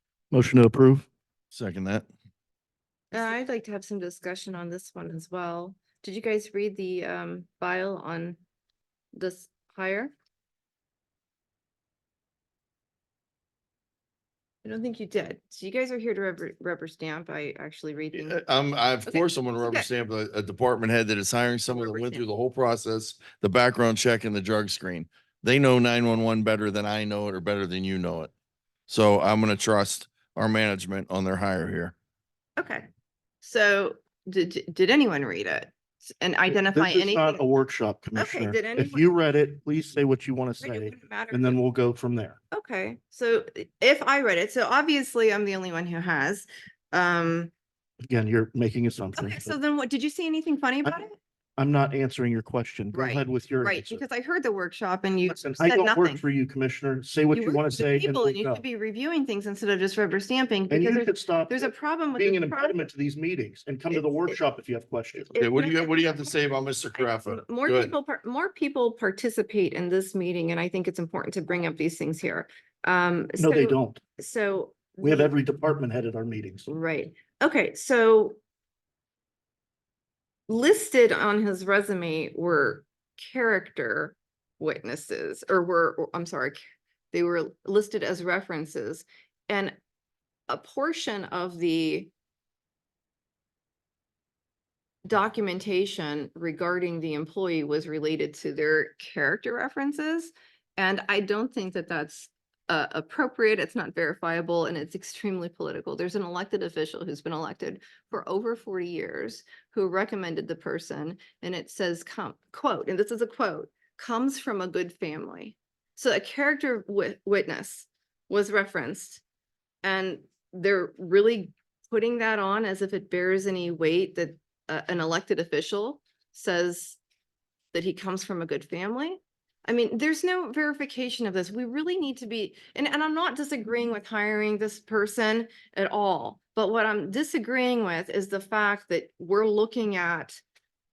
Motion to approve. Second that. Uh, I'd like to have some discussion on this one as well. Did you guys read the um file on this hire? I don't think you did. So you guys are here to rubber, rubber stamp. I actually read Yeah, things. uh, um, I'm, I, of Okay, course, I'm gonna rubber okay. stamp a, a department head that is hiring someone that Rubber went through stamp. the whole process, the background check and the drug screen. They know nine one one better than I know it or better than you know it. So I'm gonna trust our management on their hire here. Okay. So did, did- did anyone read it S- and identify This is anything? not a workshop, Commissioner. did If anyone- you read it, please say what you want to But it say, wouldn't matter and if- then we'll go from there. Okay, so i- if I read it, so obviously I'm the only one who has. Um, Again, you're making assumptions. okay, but so then what, did you see anything funny about it? I'm not answering your question. Go Right, ahead with your Right, answer. because I heard the workshop and you Listen, said I don't work nothing. for you, Commissioner. Say what you work want for to the say and people we'll You go. should be reviewing things instead of just rubber stamping And because you there's, could stop there's a problem with. being an this pro- impediment to these meetings and come to the It's- it- workshop if you have questions. It- Okay, what do you, never- what do you have to say about Mr. Carafa? More Go ahead. people, par- more people participate in this meeting and I think it's important to bring up these things here. Um, No, they so- don't. So. We have the- every department head at our meetings. Right, okay, so listed on his resume were character witnesses, or were, or- I'm sorry, c- they were listed as references, and a portion of the documentation regarding the employee was related to their character references, and I don't think that that's uh, appropriate, it's not verifiable, and it's extremely political. There's an elected official who's been elected for over forty years who recommended the person, and it says, come, quote, and this is a quote, comes from a good family. So a character wit- witness was referenced, and they're really putting that on as if it bears any weight that uh, an elected official says that he comes from a good family. I mean, there's no verification of this. We really need to be, and, and I'm not disagreeing with hiring this person at all. But what I'm disagreeing with is the fact that we're looking at,